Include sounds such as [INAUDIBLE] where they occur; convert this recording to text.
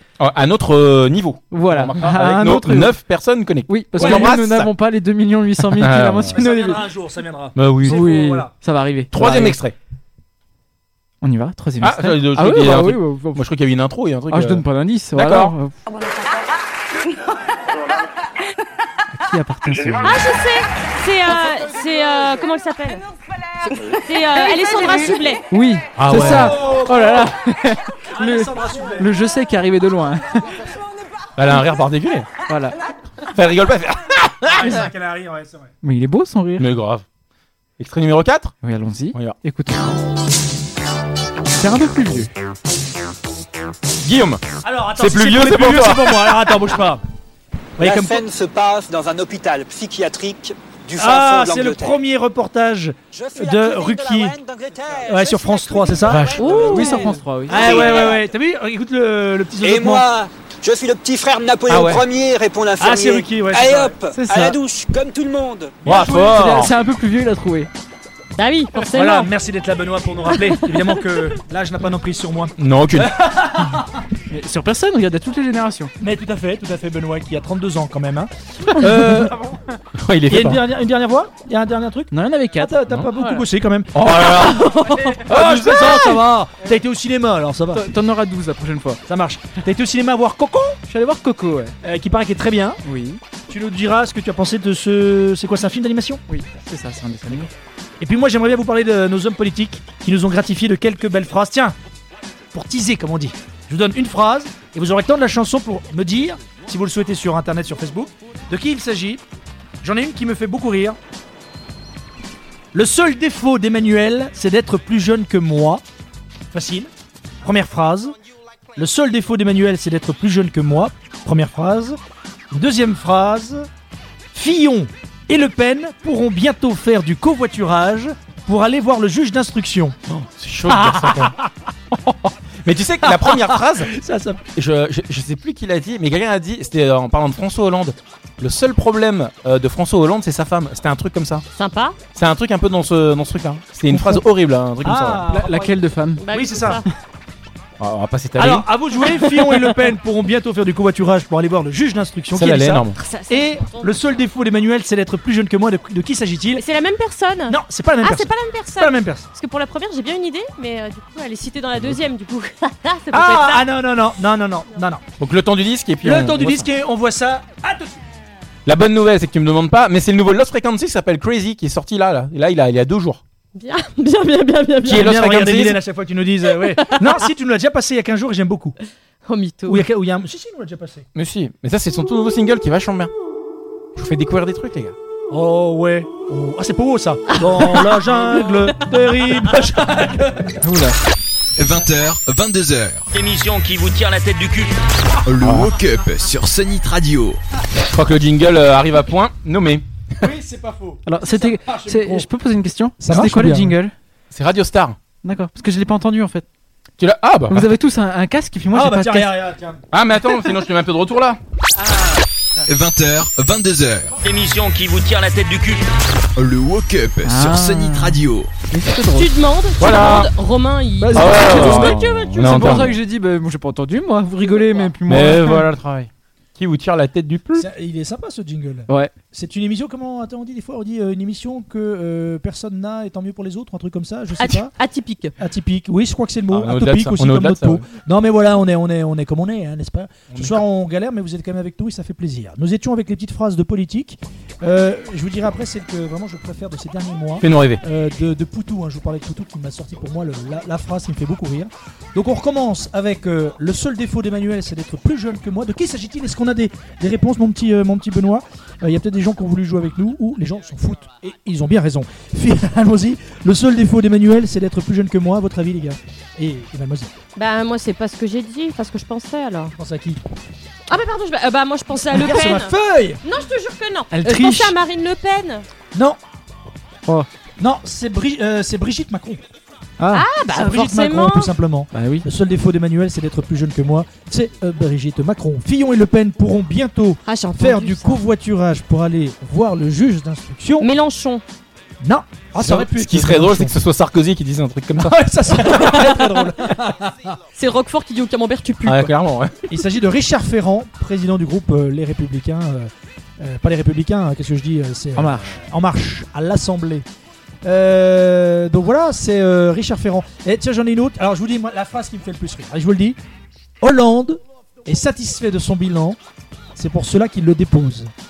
Ah, à notre euh, niveau. Voilà. Ah, On remarquera À avec un nos autre niveau. 9 personnes connectées. Oui, parce On que nous, l'embrasse. nous n'avons pas les 2 800 000 qu'il Ah, a ouais. mentionnés Ça au début. viendra un jour, ça [LAUGHS] viendra. Bah oui. Oui, Oui, voilà. ça va arriver. Ça Troisième va extrait. arriver. On y va, troisième Ah, extrait. je- je- je- ah, il y oui, a bah un oui, truc- bah, Moi je crois qu'il y avait une intro, il y a un truc. Ah, je euh, donne pas d'indice. D'accord. alors, euh, qui appartient ce Ah, je sais C'est. euh, c'est euh, comment elle s'appelle C'est euh, Ah oui, Alessandra j'ai vu. Sublet. Oui, Ah c'est ouais. ça. Oh là là. le, le je sais qui est arrivé de loin. [LAUGHS] Elle a un rire particulier. Voilà. Enfin, elle rigole pas. elle fait- ah. Ouais, c'est vrai qu'elle arrive, ouais, c'est vrai. Mais il est beau son rire. Mais grave. Extrait numéro 4 Oui, allons-y. On y va. Écoutons. C'est un peu plus vieux. Guillaume. Alors, attends, C'est si plus vieux, pour les c'est plus pour vieux, toi. c'est pour moi. Alors, attends, bouge pas. Voyez La comme- scène se passe dans un hôpital psychiatrique du fin Ah, fond de c'est le l'Angleterre. premier reportage de Ruquier. Ouais, sur France 3, c'est ça Vache. Oui, sur France 3, oui. Ah, ouais, ouais, ouais. T'as vu Écoute le, le petit Et zozotement. moi, je suis le petit frère de Napoléon Ah ouais. Ier, répond l'infirmier. Ah, c'est Ruquier, ouais, c'est Allez ça, ouais. hop, C'est à ça. la douche, comme tout le monde. Ouah, fort. C'est un peu plus vieux, il a trouvé. Bah oui, forcément. Voilà, merci d'être là, Benoît, pour nous [LAUGHS] rappeler. Évidemment que l'âge n'a pas d'emprise sur moi. Non, aucune. Mais Sur personne, regarde, à toutes les générations. Mais tout à fait, tout à fait, Benoît, qui a 32 ans quand même. Hein. [LAUGHS] Euh, il est il y a fait une par- dernière, une dernière voix Il y a un dernier truc Ah, Non, il y en avait 4. T'as pas beaucoup bossé quand même. Oh là là. Ah, je sais ça, ça va T'as été au cinéma alors, ça va T'en auras 12 la prochaine fois. Ça marche. T'as été au cinéma voir Coco Je suis allé voir Coco, ouais. euh, Qui paraît qu'il est très bien. Oui, Tu nous diras ce que tu as pensé de ce. C'est quoi, c'est un film d'animation oui, c'est ça, c'est un dessin animé. Et puis moi, j'aimerais bien vous parler de nos hommes politiques qui nous ont gratifié de quelques belles phrases. Tiens, pour teaser, comme on dit, je vous donne une phrase et vous aurez le temps de la chanson pour me dire, si vous le souhaitez sur internet, sur Facebook, de qui il s'agit. J'en ai une qui me fait beaucoup rire. Le seul défaut d'Emmanuel, c'est d'être plus jeune que moi. Facile. Première phrase. Le seul défaut d'Emmanuel, c'est d'être plus jeune que moi. Première phrase. Deuxième phrase. Fillon et Le Pen pourront bientôt faire du covoiturage pour aller voir le juge d'instruction. C'est chaud de dire ça, quand [LAUGHS] même. Mais tu sais que la première phrase, Ça, ça- je, je, je sais plus qui l'a dit, mais quelqu'un a dit, c'était euh, en parlant de François Hollande. Le seul problème euh, de François Hollande, c'est sa femme. C'était un truc comme ça. Sympa. C'est un truc un peu dans ce, dans ce truc-là. C'est une phrase horrible, hein, un truc Ah. comme ça. La- laquelle de femme Bah Oui, c'est ça. Ah, on va pas s'étaler. Alors, à vous de jouer, Fillon et Le Pen pourront bientôt faire du covoiturage pour aller voir le juge d'instruction. Celle-là, Qui a elle est dit ça énorme. Ah, Ça, ça, Et le seul défaut d'Emmanuel, c'est d'être plus jeune que moi. De, de qui s'agit-il Mais c'est la même personne. Non, c'est pas la même Ah, c'est personne. pas la même C'est pas la personne. même personne. Parce que pour la première, j'ai bien une idée, mais euh, du coup, elle est citée dans la deuxième, du coup. [LAUGHS] Ça peut être Ah, ça. ah, non, non, non, non, non, non, non, non. Donc le temps du disque et puis. Le on- temps du on voit disque, et on voit ça. À tout de suite. ça. La bonne nouvelle, c'est que tu me demandes pas, mais c'est le nouveau Lost Frequency qui s'appelle Crazy qui est sorti là, là. Et là, il a, il y a deux jours. Bien, bien, bien, bien, bien. Qui est bien. J'aime Lost bien regarder Mylène à Frequency chaque fois que tu nous dises. [LAUGHS] euh, ouais. non, si tu nous l'as déjà passé il y a 15 jours et j'aime beaucoup. Oh, mytho. Ou il y a, ou il y a un- Si, si, il nous l'a déjà passé. Mais si, mais ça, c'est son tout nouveau single qui est vachement bien. Je vous fais découvrir des trucs, les gars. Oh ouais. Oh. Ah, c'est pour vous ça. [LAUGHS] Dans la jungle, terrible jungle. Ah, 20h, 22h. Émission qui vous tire la tête du cul. Le Woke Up sur Sonic Radio. Je crois que le jingle euh, arrive à point. Nommé. Oui, c'est pas faux. Alors, c'était. c'est- Je peux poser une question Ça C'était marche quoi ou le bien jingle C'est Radio Star. D'accord, parce que je l'ai pas entendu en fait. Tu l'as Ah bah. Vous avez tous un, un casque et puis moi Ah, j'ai bah, pas tiens, de casque. regarde, Ah, mais attends, sinon je te mets un peu de retour là. Ah. 20h, 22h. Émission qui vous tire la tête du cul. Le Woke Up sur Ah. Sonic Radio. Tu demandes, tu Voilà. demandes. Romain, il. Vas-y, Ah ouais, fais tout ce ouais, que ouais. tu veux, Oh. tu On veux. est C'est pour entendu. ça que j'ai dit, bah, moi j'ai pas entendu moi, vous rigolez, mais puis moi. Mais voilà le travail. Qui vous tire la tête du plus Ça- Il est sympa ce jingle. Ouais. C'est une émission, comment attends, on dit des fois On dit euh, une émission que euh, personne n'a et tant mieux pour les autres, un truc comme ça, je sais Ati- pas. Atypique. Atypique, oui, je crois que c'est le mot. Ah, on est au-delà de Atopique ça, aussi on est comme au-delà de notre ça, peau. ouais. Non, mais voilà, on est, on est, on est comme on est, hein, n'est-ce pas Ce soir, on galère, mais vous êtes quand même avec nous et ça fait plaisir. Nous étions avec les petites phrases de politique. Euh, je vous dirai après celle que vraiment je préfère de ces derniers mois. Fais-nous rêver. Euh, de, de Poutou, hein, je vous parlais de Poutou qui m'a sorti pour moi le- la, la phrase qui me fait beaucoup rire. Donc on recommence avec euh, le seul défaut d'Emmanuel, c'est d'être plus jeune que moi. De qui s'agit-il Est-ce qu'on a des, des réponses, mon petit, euh, mon petit Benoît Euh, Il y a peut-être des gens qui ont voulu jouer avec nous ou les gens s'en foutent. Et ils ont bien raison. [LAUGHS] Allons-y. Le seul défaut d'Emmanuel, c'est d'être plus jeune que moi, à votre avis, les gars Et, et mademoiselle. Bah, moi, c'est pas ce que j'ai dit, pas ce que je pensais alors. Je pense à qui Ah, bah, pardon, je- euh, bah, moi, je pensais à Le Regarde sur Pen. ma feuille Non, je te jure que non. Elle Euh, je triche. pensais à Marine Le Pen. Non Non, c'est Bri- euh, c'est Brigitte Macron. Ah. Ah, bah, C'est Brigitte forcément. Macron, tout simplement. Bah Le seul défaut d'Emmanuel, c'est d'être plus jeune que moi. C'est euh, Brigitte Macron. Fillon et Le Pen pourront bientôt Ah, faire du covoiturage pour aller voir le juge d'instruction. Mélenchon. Non. Ah, ça aurait pu Ce être qui serait drôle, c'est que Mélenchon. ce soit Sarkozy qui dise un truc comme ça. Ouais, ça serait très, très drôle. C'est Roquefort qui dit au camembert tu pues. Ah, quoi. clairement, ouais. Il s'agit de Richard Ferrand, président du groupe euh, Les Républicains. euh, euh, pas les Républicains, hein, qu'est-ce que je dis euh, c'est, En Marche. En Marche, à l'Assemblée. Euh, donc voilà, c'est euh, Richard Ferrand. Et tiens, j'en ai une autre. Alors je vous dis moi, la phrase qui me fait le plus rire. Allez, je vous le dis. Hollande est satisfait de son bilan. C'est pour cela qu'il le dépose.